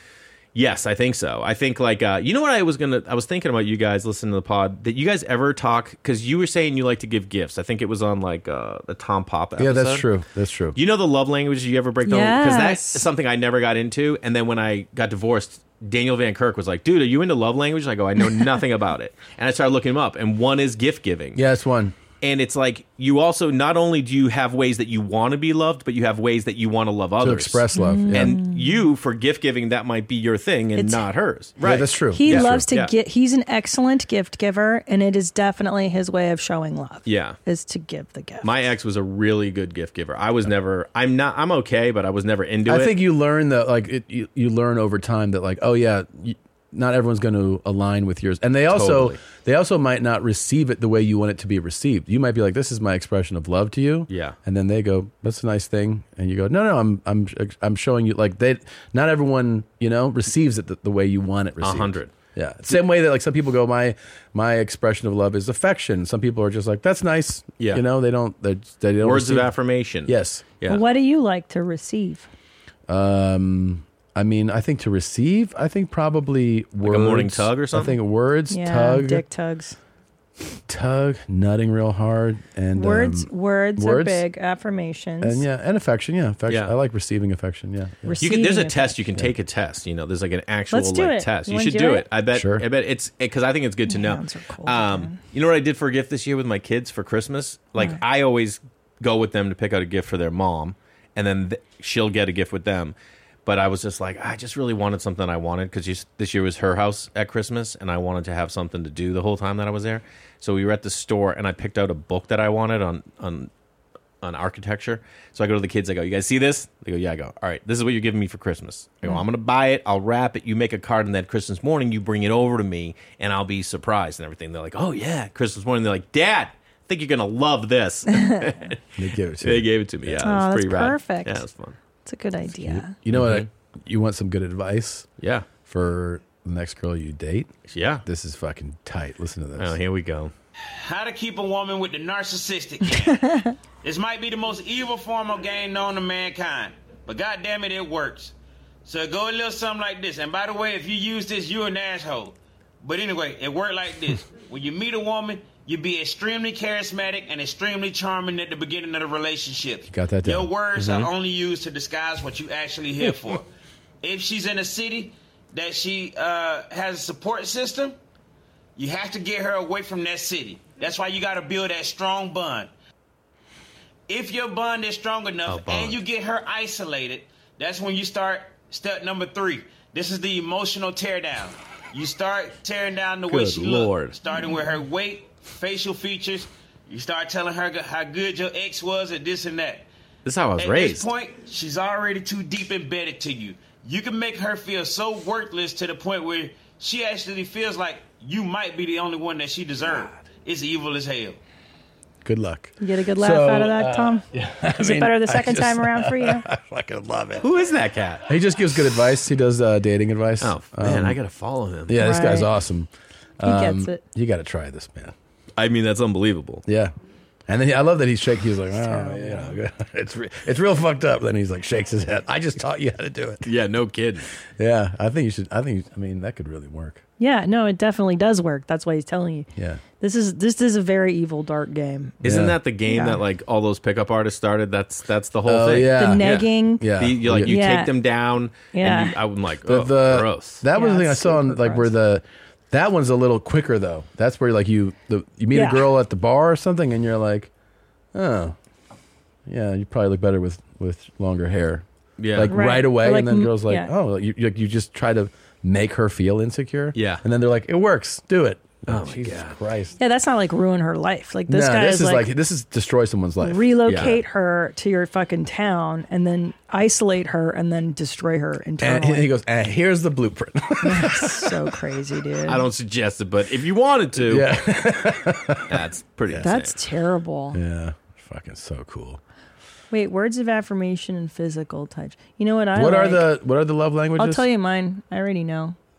yes, I think so. I think like, uh, you know what I was gonna, I was thinking about you guys listening to the pod. That you guys ever talk because you were saying you like to give gifts. I think it was on like uh, the Tom Pop. Episode. Yeah, that's true. That's true. You know the love language you ever break down because that's Yes. something I never got into. And then when I got divorced, Daniel Van Kirk was like, "Dude, are you into love language?" And I go, "I know nothing about it." And I started looking him up, and one is gift giving. Yeah, it's one. And it's like you also not only do you have ways that you want to be loved, but you have ways that you want to love others. express love, Mm. yeah. And you for gift giving that might be your thing and It's- not hers. Yeah, Right. that's true. he loves to Yeah. get? He's an excellent gift giver, and it is definitely his way of showing love Yeah. is to give the gift. My ex was a really good gift giver. I was never I'm not I'm okay, but I was never into I it. think you learn that like it, you, you learn over time that like oh yeah, you, not everyone's going to align with yours, and they also Totally. they also might not receive it the way you want it to be received. You might be like, this is my expression of love to you, Yeah. and then they go, that's a nice thing, and you go, no no, I'm I'm I'm showing you like they not everyone you know receives it the, the way you want it received. hundred. Yeah, same way that like some people go, my my expression of love is affection. Some people are just like, that's nice. Yeah. you know they don't they, they don't Words of receive- affirmation. Yes. Yeah. What do you like to receive? Um, I mean, I think to receive, I think probably words. a morning tug or something? I think words, yeah, tug, dick tugs. tug, nutting real hard, and words, um, words, are big affirmations. and yeah, and affection. Yeah, affection. Yeah. I like receiving affection. Yeah, yeah. You can, there's a Receiving test you can take a test. You know, there's like an actual Let's do like it. test. You You, wanna should do do it? it. I bet. I bet it's because I think it's good to know. um, you know what I did for a gift this year with my kids for Christmas? Like What? I always go with them to pick out a gift for their mom, and then th- she'll get a gift with them. But I was just like, I just really wanted something I wanted because this year was her house at Christmas, and I wanted to have something to do the whole time that I was there. So we were at the store, and I picked out a book that I wanted on on on architecture. So I go to the kids, I go, You guys see this? They go, Yeah, I go, All right, this is what you're giving me for Christmas. I go, Mm. I'm gonna buy it, I'll wrap it, you make a card, and then Christmas morning you bring it over to me and I'll be surprised and everything. They're like, Oh yeah, Christmas morning, they're like, Dad, I think you're gonna love this. they gave it to They you. gave it to me. Yeah, Oh, it was that's pretty rad. perfect. Yeah, it was fun. It's a good idea. You know what? I, you want some good advice? Mm-hmm. Yeah. For the next girl you date. Yeah. This is fucking tight. Listen to this. Oh, here we go. How to keep a woman with the narcissistic. this might be the most evil form of game known to mankind, but goddamn it, it works. So it go a little something like this. And by the way, if you use this, you're an asshole. But anyway, it worked like this. when you meet a woman, you be extremely charismatic and extremely charming at the beginning of the relationship. You got that Your down. words Mhm. are only used to disguise what you actually here for. if she's in a city that she uh, has a support system, you have to get her away from that city. That's why you got to build that strong bond. If your bond is strong enough and you get her isolated, that's when you start step number three. This is the emotional teardown. You start tearing down the way Good she Lord. looks, starting with her weight, facial features. You start telling her how good your ex was and this and that. This is how I was At this raised. point, she's already too deep embedded to you. You can make her feel so worthless to the point where she actually feels like you might be the only one that she deserved. It's evil as hell. Good luck. You get a good laugh So, out of that, uh, Tom. I Is mean, it better the I second just- time around for you? I fucking love it. Who is that cat? He just gives good advice. He does uh, dating advice. Oh man, I gotta follow him. Yeah, this guy's Right. awesome. He gets it. You got to try this, man. I mean, that's unbelievable. Yeah, And then he, I love that he's shaking. He's like, oh, you know, it's re- it's real fucked up. Then he's like, shakes his head. I just taught you how to do it. Yeah, no kidding. Yeah, I think you should. I think I mean that could really work. Yeah, no, it definitely does work. That's why he's telling you. Yeah. This is this is a very evil dark game. Isn't that the game Yeah. that like all those pickup artists started? That's that's the whole Oh, thing. yeah. The negging. Yeah. The- you like you Yeah. take them down. Yeah. And you, I'm like, The, oh, the- gross. that was the thing I saw on like where the that one's a little quicker though. That's where like you the you meet Yeah. a girl at the bar or something, and you're like, oh, yeah, you probably look better with with longer hair. Yeah. like Right. right, away, Or like and then m- girls like, yeah. oh, like, you you- you just try to make her feel insecure. Yeah. and then they're like, it works, do it. Oh, my Jesus Christ. Yeah, that's not like ruin her life. Like this no, guy this is like, this is destroy someone's life. relocate her to your fucking town and then isolate her and then destroy her And internally. he goes, and here's the blueprint. so crazy, dude. I don't suggest it, but if you wanted to, that's pretty. That's insane. terrible. yeah, fucking so cool. Wait, words of affirmation and physical touch. You know what I what are like? the what are the love languages? I'll tell you mine. I already know.